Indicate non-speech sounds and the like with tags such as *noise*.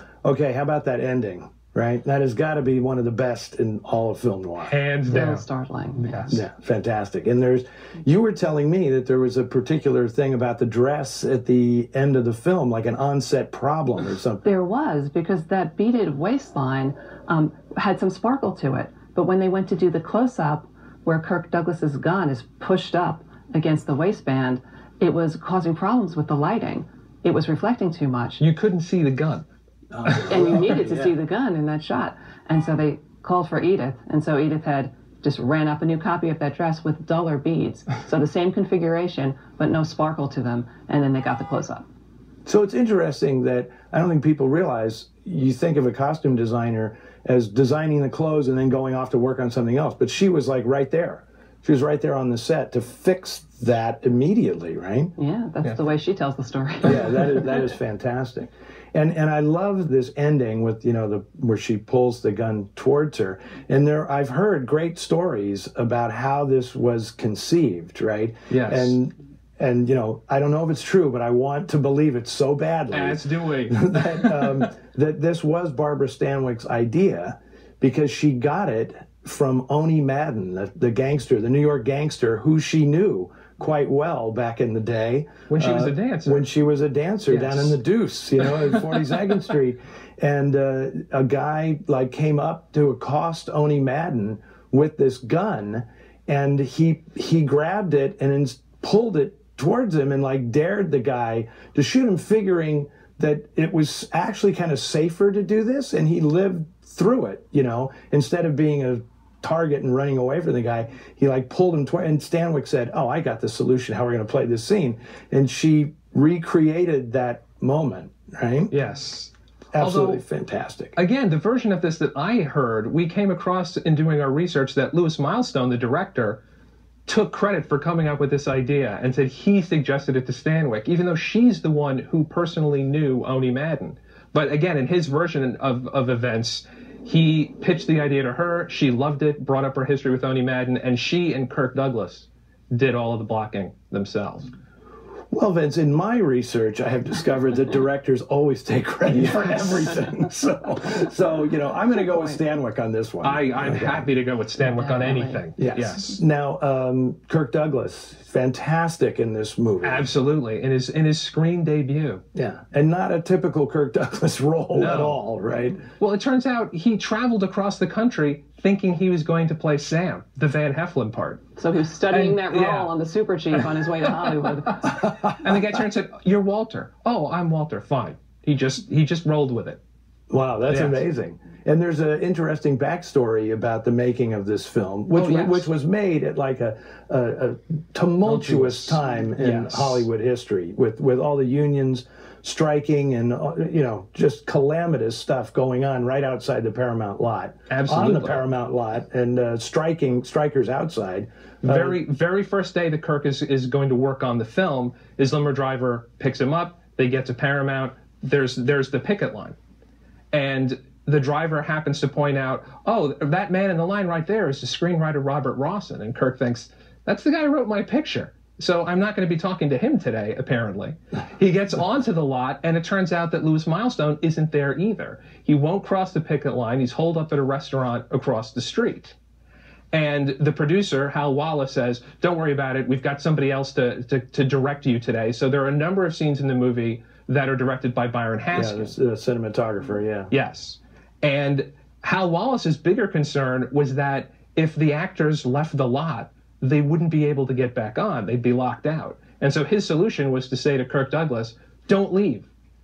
Okay, how about that ending? Right, that has got to be one of the best in all of film noir. Hands Still down. startling. Yes. Yeah, fantastic. And there's, you were telling me that there was a particular thing about the dress at the end of the film, like an onset problem or something. There was because that beaded waistline um, had some sparkle to it. But when they went to do the close up where Kirk Douglas's gun is pushed up against the waistband, it was causing problems with the lighting. It was reflecting too much. You couldn't see the gun. and you needed to see the gun in that shot. And so they called for Edith, and so Edith had just ran up a new copy of that dress with duller beads. So the same configuration, but no sparkle to them, and then they got the close up. So it's interesting that I don't think people realize you think of a costume designer as designing the clothes and then going off to work on something else, but she was like right there. She was right there on the set to fix that immediately, right? Yeah, that's the way she tells the story. yeah, that is that *laughs* is fantastic, and and I love this ending with you know the where she pulls the gun towards her, and there I've heard great stories about how this was conceived, right? Yes. and and you know I don't know if it's true, but I want to believe it so badly As do we. that um, that this was Barbara Stanwyck's idea because she got it from Owney Madden, the, the gangster, the New York gangster, who she knew quite well back in the day When she was uh, a dancer. When she was a dancer down in the Deuce, you know, at 42nd *laughs* Street, and uh, a guy like came up to accost Owney Madden with this gun, and he he grabbed it and pulled it towards him and like dared the guy to shoot him, figuring that it was actually kind of safer to do this, and he lived through it, you know, instead of being a target and running away from the guy, he like pulled him toward. And Stanwyck said, "Oh, I got the solution. How we're going to play this scene." And she recreated that moment. Right? yes. Absolutely Although- fantastic. Again, the version of this that I heard, we came across in doing our research that Lewis Milestone, the director, took credit for coming up with this idea and said he suggested it to Stanwyck, even though she's the one who personally knew Owney Madden. But again, in his version of, of events, he pitched the idea to her. She loved it, brought up her history with Owney Madden, and she and Kirk Douglas did all of the blocking themselves. Well, Vince, in my research, I have discovered that directors always take credit for everything. *laughs* So, so you know, I'm going to go with Stanwyck on this one. I, I'm happy to go with Stanwyck on Definitely. anything. Yes. yes. Now, um, Kirk Douglas, fantastic in this movie. Absolutely. In his in his screen debut. Yeah, and not a typical Kirk Douglas *laughs* role No. at all, right? Well, it turns out he traveled across the country thinking he was going to play Sam, the Van Heflin part. So he was studying And- that role yeah. on the Super Chief on his way to Hollywood. *laughs* And the guy turned and said, "You're Walter." "Oh, I'm Walter." Fine. He just he just rolled with it. Wow, that's Yes. amazing. And there's an interesting backstory about the making of this film, which Oh, yes. which was made at like a, a, a tumultuous Tumultuous. time in Yes. Hollywood history, with with all the unions striking and uh, you know just calamitous stuff going on right outside the Paramount lot, on the Paramount lot, and uh, striking strikers outside. Uh, Very very first day that Kirk is is going to work on the film, his limo driver picks him up. They get to Paramount. There's there's the picket line, and the driver happens to point out, "Oh, that man in the line right there is the screenwriter Robert Rossen." And Kirk thinks, "That's the guy who wrote my picture." So I'm not going to be talking to him today. Apparently, *laughs* he gets onto the lot, and it turns out that Lewis Milestone isn't there either. He won't cross the picket line. He's holed up at a restaurant across the street. And the producer, Hal Wallis, says, Don't worry about it. We've got somebody else to, to, to direct you today. So there are a number of scenes in the movie that are directed by Byron yeah, the, the cinematographer, yeah. Yes. And Hal Wallis's bigger concern was that if the actors left the lot, they wouldn't be able to get back on. They'd be locked out. And so his solution was to say to Kirk Douglas, Don't leave.